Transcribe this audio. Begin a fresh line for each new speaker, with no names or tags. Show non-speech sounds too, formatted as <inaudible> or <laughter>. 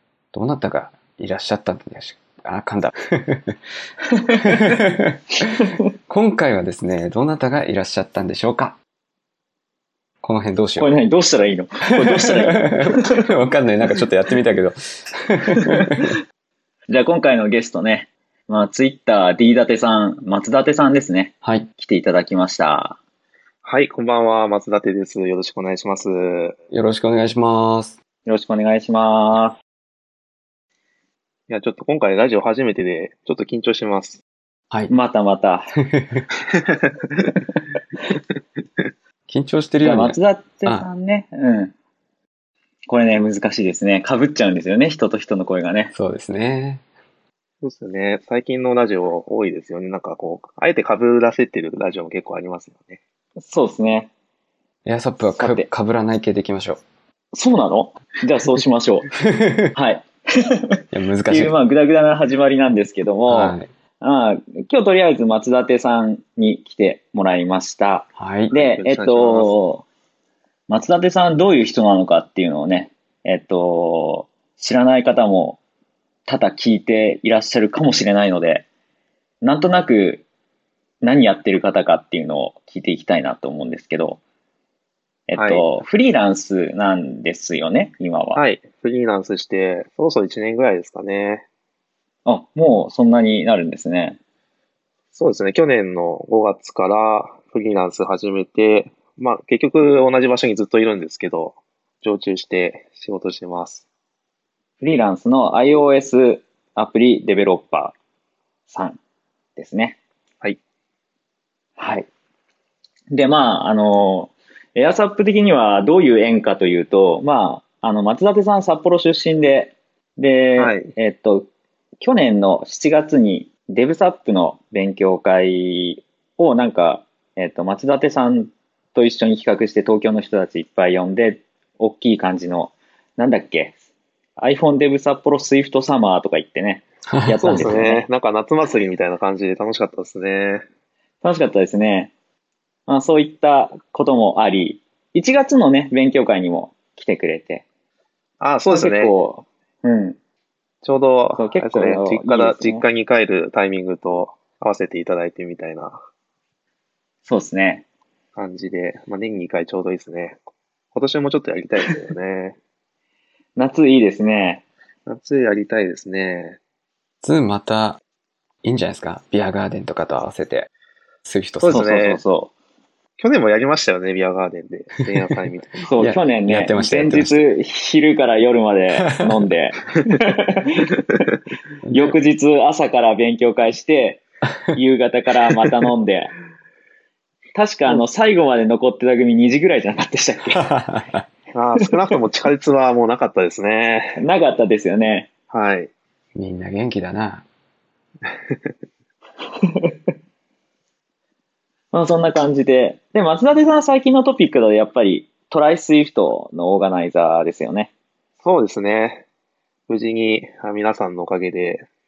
どなたがいらっしゃったんでしあ、噛んだ。<laughs> 今回はですね、どなたがいらっしゃったんでしょうか？この辺どうしよう。
これ何どうしたらいいの？これどうしたらいいの？<laughs>
わかんない。なんかちょっとやってみたけど。<laughs>
じゃあ今回のゲストね、まあツイッター D 立てさん、松立さんですね。
はい。
来ていただきました。
はい、こんばんは、松立です。よろしくお願いします。
よろしくお願いします。
よろしくお願いしま
いや、ちょっと今回ラジオ初めてで、ちょっと緊張してます。
はい
す。。またまた。
緊張してるように。
松立さんね。うん。これね、難しいですね。被っちゃうんですよね。人と人の声がね。
そうですね。
そうですね。最近のラジオ多いですよね。なんかこう、あえて被らせてるラジオも結構ありますよね。
そうですね。
エアサップはか
さて
かぶらない系でいきましょう。
そうなの？じゃあそうしましょう。<laughs> はい。
いや、難しい。
っていう、まあ、ぐだぐだな始まりなんですけども、
はい。
ああ今日とりあえず松立さんに来てもらいました。
はい。
で、えっと、松立さんどういう人なのかっていうのをね、えっと、知らない方も多々聞いていらっしゃるかもしれないので、なんとなく何やってる方かっていうのを聞いていきたいなと思うんですけど、えっと、フリーランスなんですよね、今は。
はい。フリーランスして、そろそろ1年ぐらいですかね。
あ、もうそんなになるんですね。
そうですね。去年の5月からフリーランス始めて、まあ結局同じ場所にずっといるんですけど、常駐して仕事してます。
フリーランスの iOS アプリデベロッパーさんですね。
はい。
はい。で、まあ、あの、エアサップ的にはどういう縁かというと、まあ、あの、松立さん札幌出身で、で、
はい
えっと、去年の7月にデブサップの勉強会をなんか、えっと、松立さんと一緒に企画して東京の人たちいっぱい呼んで、大きい感じの、なんだっけ、iPhone デブ札幌スイフトサマーとか言ってね、やっ
そうで
たんですすよね
ね。。なんか夏祭りみたいな感じで楽しかったですね。
楽しかったですね。まあそういったこともあり、1月のね、勉強会にも来てくれて。
あ、そうですね
結。構、うん。
ちょうど、
そう結構
あれですね、実家
ね
実家に帰るタイミングと合わせていただいてみたいな
そうですね。
感じで、まあ、年に2回ちょうどいいですね。今年もちょっとやりたいですよね。
夏いいですね。
夏やりたいですね。
ズームまた、いいんじゃないですか？ビアガーデンとかと合わせて。スイフト
そうですね
そうそうそ
去年もやりましたよね、ビアガーデンで。前夜祭みたいな。
う。<laughs> そう、
や
去年ね
やってまし、たや
前
ってました
日昼から夜まで <laughs> 飲んで、<laughs> 翌日朝から勉強会して、夕方からまた飲んで、確かあの、最後まで残ってた組2時ぐらいじゃなかったでしたっけ？
ああ、少なくとも地下鉄はもうなかったですね。<laughs>
なかったですよね。
はい。
みんな元気だな。<laughs>
まあそんな感じで。で、松立さん最近のトピックだとやっぱりトライスイフトのオーガナイザーですよね。
そうですね。無事にあ皆さんのおかげで、